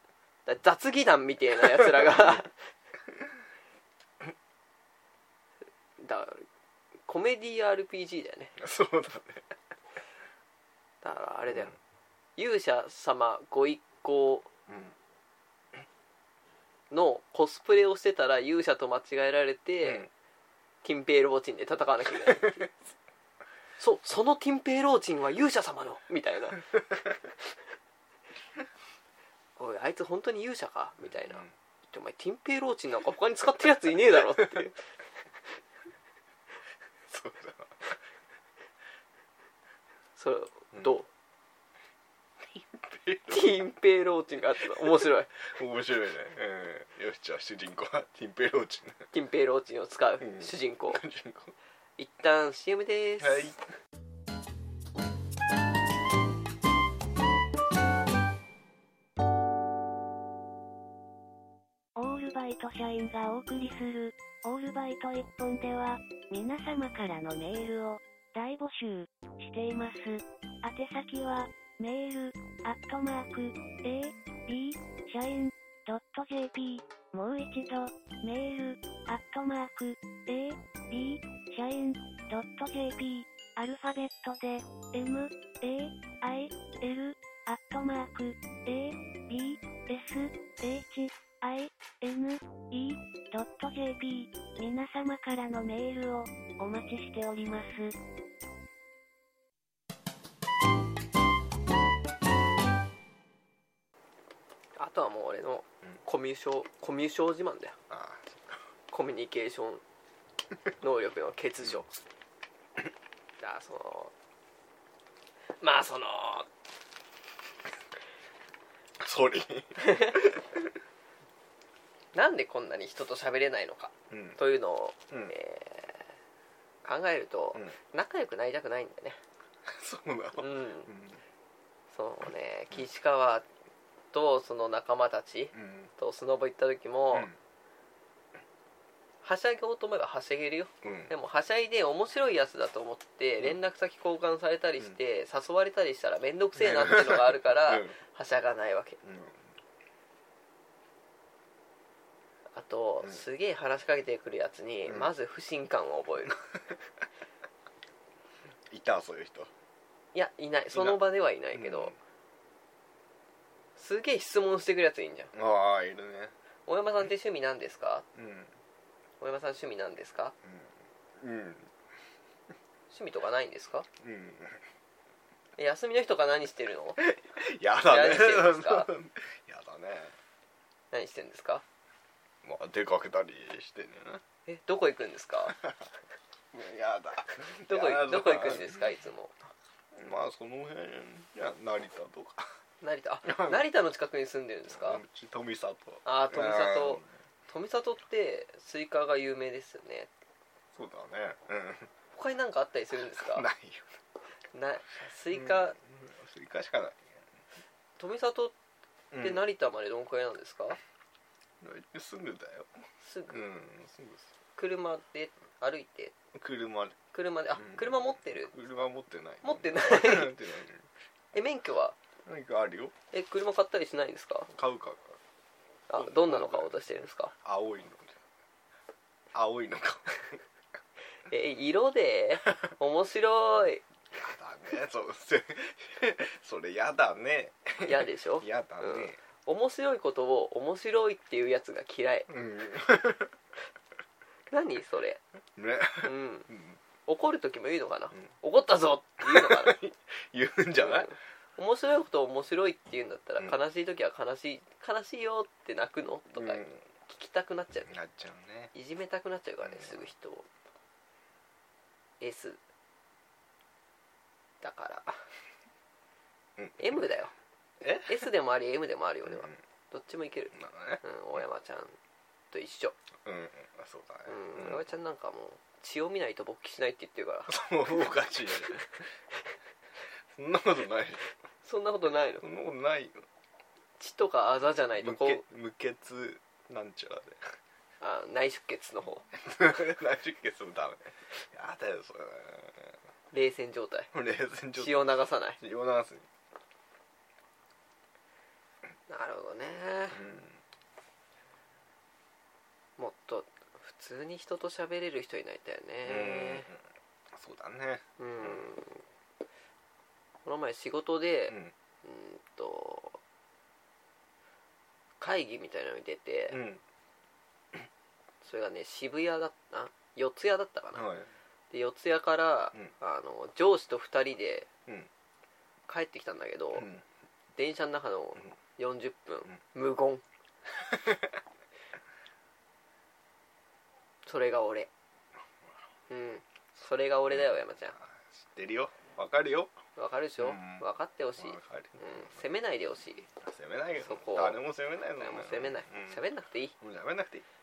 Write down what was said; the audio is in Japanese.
だ雑技団みたいなやつら がだコメディ RPG だよねそうだねだからあれだよ、勇者様ご一行のコスプレをしてたら勇者と間違えられて、うんティンペイローチンで戦わなきゃいけない そうそのティンペイローチンは勇者様のみた いなおいあいつ本当に勇者かみたいな、お前ティンペイローチンなんか他に使ってるやついねえだろっていうそうだなそれうんどうペイティンペイローチンがあって面白いロ面白いねうんよしじゃあ主人公はティンペイローチンだティンペイローチンを使ううん主人公、主人公一旦 CM です、はいオールバイト社員がお送りする、オールバイト一本では、皆様からのメールを大募集しています。宛先は、メール、アットマーク、A、B、社員、ドット JP。もう一度、メール、アットマーク、A、B、社員、ドット JP。アルファベットで、M、A、I、L、アットマーク、A、B、S、H、i n e j p 皆様からのメールをお待ちしております。あとはもう俺のうんコミュ障コミュ障自慢だよあーコミュニケーション能力の欠如だからそのまあそのそれなんでこんなに人と喋れないのかうんというのを、うんえー考えると、うん仲良くなりたくないんだよねそうなのうんうんそうね岸川とその仲間たちうんとスノボ行った時も、はしゃごうと思えばはしゃげるようんうんでもはしゃいで面白いやつだと思って連絡先交換されたりして、誘われたりしたら面倒くせえなっていうのがあるから、はしゃがないわけうんあと、うんすげえ話しかけてくるやつに、うんまず不信感を覚える いたそういう人いやいないその場ではいないけど、すげえ質問してくるやついいんじゃんうんああいるね「大山さんって趣味なんですか?うん」 「大山さん趣味なんですか?」ううん趣味とかないんですかうんえ休みの日とか何してるのやだねやるんですかやだね何してるんですかまあ出かけたりしてねえどこ行くんですかやだどこやだどこ行くんですかいつもまあその辺いや成田とか成田あ成田の近くに住んでるんですかうち富里あー富里うん富里ってスイカが有名ですよねそうだね他に何かあったりするんですうかんないよなスイカ、うんスイカしかない富里ってうん成田までどんくらいなんですか、すぐだよすうぐんすぐです車で歩いて車車であうん車持ってる車持ってない持ってない持ってないえ免許は 何かあるよえ車買ったりしないんですか買うかあどんなの買おうとしてるんですか青いの青いのかえ色で面白いやだねそうせ それやだね嫌でし ょやだね面白いことを面白いっていうやつが嫌いうん何それねうんうん怒る時も言うのかな、ん怒ったぞって言うのかな言うんじゃないうん面白いことを面白いって言うんだったら、うん悲しい時は悲しい悲しいよって泣くのとかう聞んきたくなっちゃう、なっちゃうねいじめたくなっちゃうからねうんすぐ人を S だから、うん M だよえ S でもあり M でもあるよ俺は、うんどっちもいけるまあねうん大山ちゃんと一緒うんそうだねうん大うん山ちゃんなんかもう血を見ないと勃起しないって言ってるからそうおかしいよねそんなことないそんなことないのそんなことないよ血とかあざじゃないと無こう血無血なんちゃら であ内出血の方何十件するダメやだよそれ冷戦状態冷静にちょっ血を流さないとヨナスになるほどねもっと普通に人と喋れる人になりたいようんねそうだねうんこの前仕事でう、んうん、と会議みたいなのに出て、うんそれがね渋谷だった四ツ谷だったかな、はいで四ツ谷から、うんあの上司と2人でうん帰ってきたんだけど、うん電車の中の40分、無言 それが俺うんそれが俺だよ山ちゃん知ってるよわかるよわかるでしょ、うん分かってほしい、うんわ、かる責めないでほしい責めないよそこ誰も責めないのもう責めないうん喋、ん、なくていいもう喋んなくていい